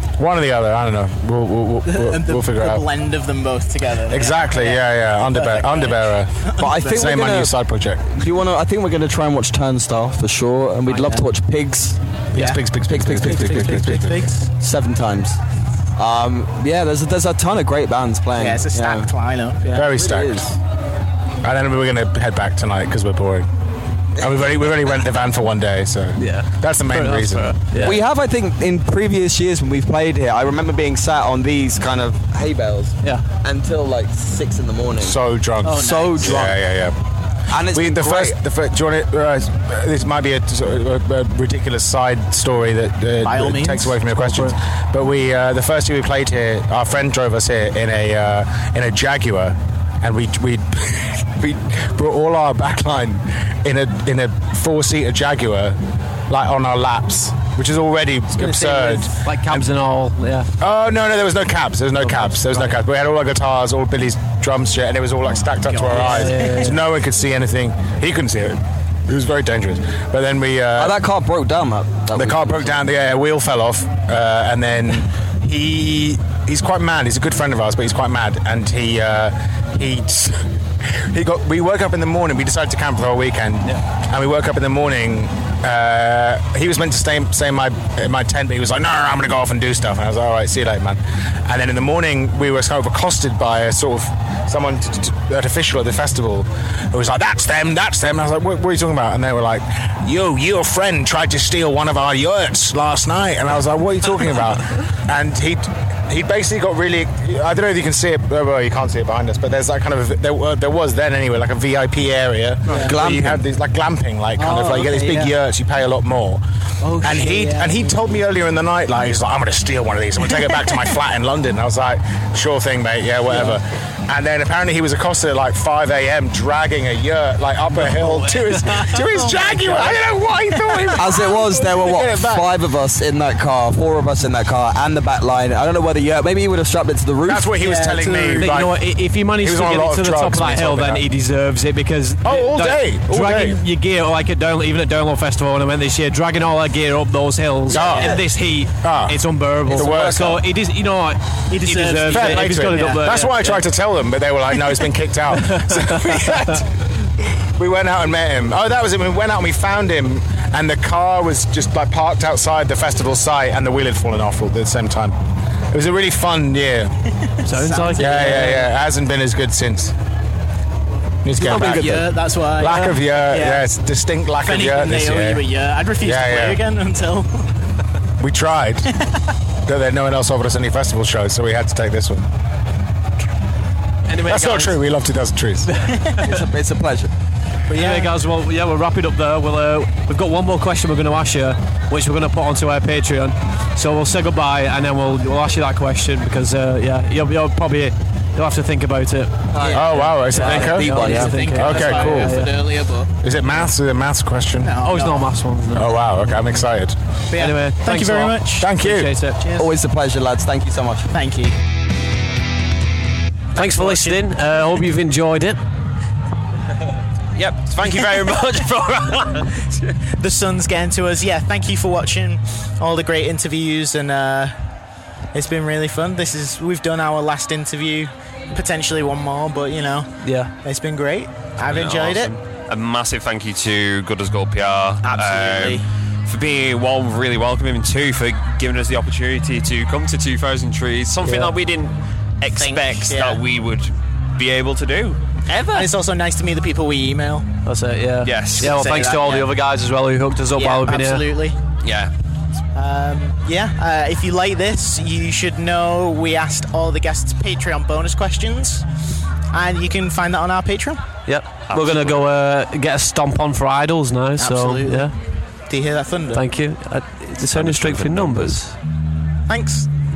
one or the other. I don't know. We'll, we'll, we'll, we'll, the, we'll figure the it out. blend of them both together. Exactly. Yeah, yeah. Underbear, Underbearer. But I think same we're my gonna- new side project. Do you want to? I think we're going to try and watch Turnstile for sure, and we'd love to watch Pigs. Pigs, pigs, pigs, pigs, pigs, pigs, pigs, pigs, pigs, pigs. Seven times. Um, yeah, there's a, there's a ton of great bands playing. Yeah, it's a stacked lineup. Very stacked. And then we're going to head back tonight because we're boring. And we've already, we've already rented the van for one day, so yeah, that's the main reason. We have, I think, in previous years when we've played here, I remember being sat on these kind of hay bales. Yeah. Until like six in the morning. So drunk. so drunk. Yeah, yeah, yeah. And it's we, the great. first, the first. Do you want to, uh, this might be a, sort of a- a ridiculous side story that, uh, By all that means. takes away from your questions. But we, uh, the first year we played here, our friend drove us here in a uh, in a Jaguar, and we we we brought all our backline in a in a four seater Jaguar, like on our laps, which is already absurd. like cabs and all. Yeah. Oh no, no, there was no cabs. There was no cabs. There was no cabs. We had all our guitars, all Billy's drums shit, and it was all like stacked up to our eyes, so no one could see anything. He couldn't see it. It was very dangerous. But then we uh, Oh, that car broke down. the car broke down. The uh, wheel fell off, uh, and then he he's quite mad. He's a good friend of ours, but he's quite mad, and he uh, he. He got. We woke up in the morning. We decided to camp for our weekend, and we woke up in the morning. Uh, he was meant to stay, stay in my in my tent, but he was like, "No, no, I'm going to go off and do stuff." And I was like, "All right, see you later, man." And then in the morning, we were kind of accosted by a sort of someone t- t- an official at the festival who was like, "That's them, that's them." And I was like, what, "What are you talking about?" And they were like, "Yo, your friend tried to steal one of our yurts last night." And I was like, "What are you talking about?" and he. He basically got really. I don't know if you can see it. oh, Well, you can't see it behind us, but there's that kind of. There, were, there was then anyway, like a VIP area. Right. where You Glamping. have these like glamping, like kind Oh, of like you get these okay, big yeah. yurts. You pay a lot more. Oh, and shit, he yeah. and he told me earlier in the night, like he's like, I'm gonna steal one of these. I'm gonna take it back to my flat in London. And I was like, sure thing, mate. Yeah, whatever. And then apparently he was accosted at like 5 a.m. dragging a yurt like up a hill to his to his Jaguar. I don't know what he thought. He was. As it was, there were what five of us in that car, four of us in that car, and the back line. I don't know whether you maybe he would have strapped it to the roof. But you know what? i- If he managed to get it to the top of that hill, then he deserves it because Oh, all like, day, all dragging your gear like at Down, even at Download Festival when I went this year, dragging all our gear up those hills Ah. in this heat, it's unbearable. It's the worst. So it is, you know, what? he deserves, Fair it. play If he's to got him. it up there, That's yeah. why I tried to tell them, but they were like, no, it's been kicked out. So we, had- we went out and met him. Oh, that was it. We went out and we found him, and the car was just like parked outside the festival site, and the wheel had fallen off at the same time. It was a really fun year. Sounds like it. yeah, Yeah, yeah, yeah. Hasn't been as good since. Needs to get Probably back. year, that's why. Lack of year, Yeah. yeah, it's distinct lack if of anything, year they this owe year. you a year. I'd refuse Yeah, to play yeah. again until. We tried. but then no one else offered us any festival shows, so we had to take this one. Anyway, That's not guys. true. We love 2000 Trees. Oh, it's, a, it's a pleasure. But yeah, guys, well, yeah, we'll wrap it up there. We'll, uh, we've got one more question we're going to ask you, which we're going to put onto our Patreon. So we'll say goodbye and then we'll, we'll ask you that question because, uh, yeah, you'll, you'll probably you'll have to think about it. Oh wow, it's a thinker. Yeah, Okay, That's cool. why I offered it. earlier, but Is it maths? Is it a maths question? Oh, it's not a maths one. Oh wow, okay, I'm excited. But anyway, thank you very much. Thank you. Always a pleasure, lads. Thank you so much. Thank you. Thanks for listening. Uh, hope you've enjoyed it. Yep. Thank you very much for. the sun's getting to us. Yeah, thank you for watching all the great interviews, and uh, it's been really fun. This is we've done our last interview, potentially one more, but you know, yeah, it's been great. I've Yeah, enjoyed awesome. it. A massive thank you to Good as Gold PR. Absolutely. for being one really welcoming, and two for giving us the opportunity to come to 2000 Trees, something Yeah. that we didn't expect that we would be able to do. Ever. And it's also nice to meet the people we email. That's it, yeah. Yes. Yeah, well, thanks to all the other guys as well who hooked us up Yeah, while we've been absolutely. here. Yeah. Um, yeah, uh, if you like this, you should know we asked all the guests Patreon bonus questions, and you can find that on our Patreon. Yep. We're going to go uh, get a stomp on for idols now. Absolutely. So, yeah. Do you hear that thunder? Thank you. Uh, it's only straight for numbers. Thanks.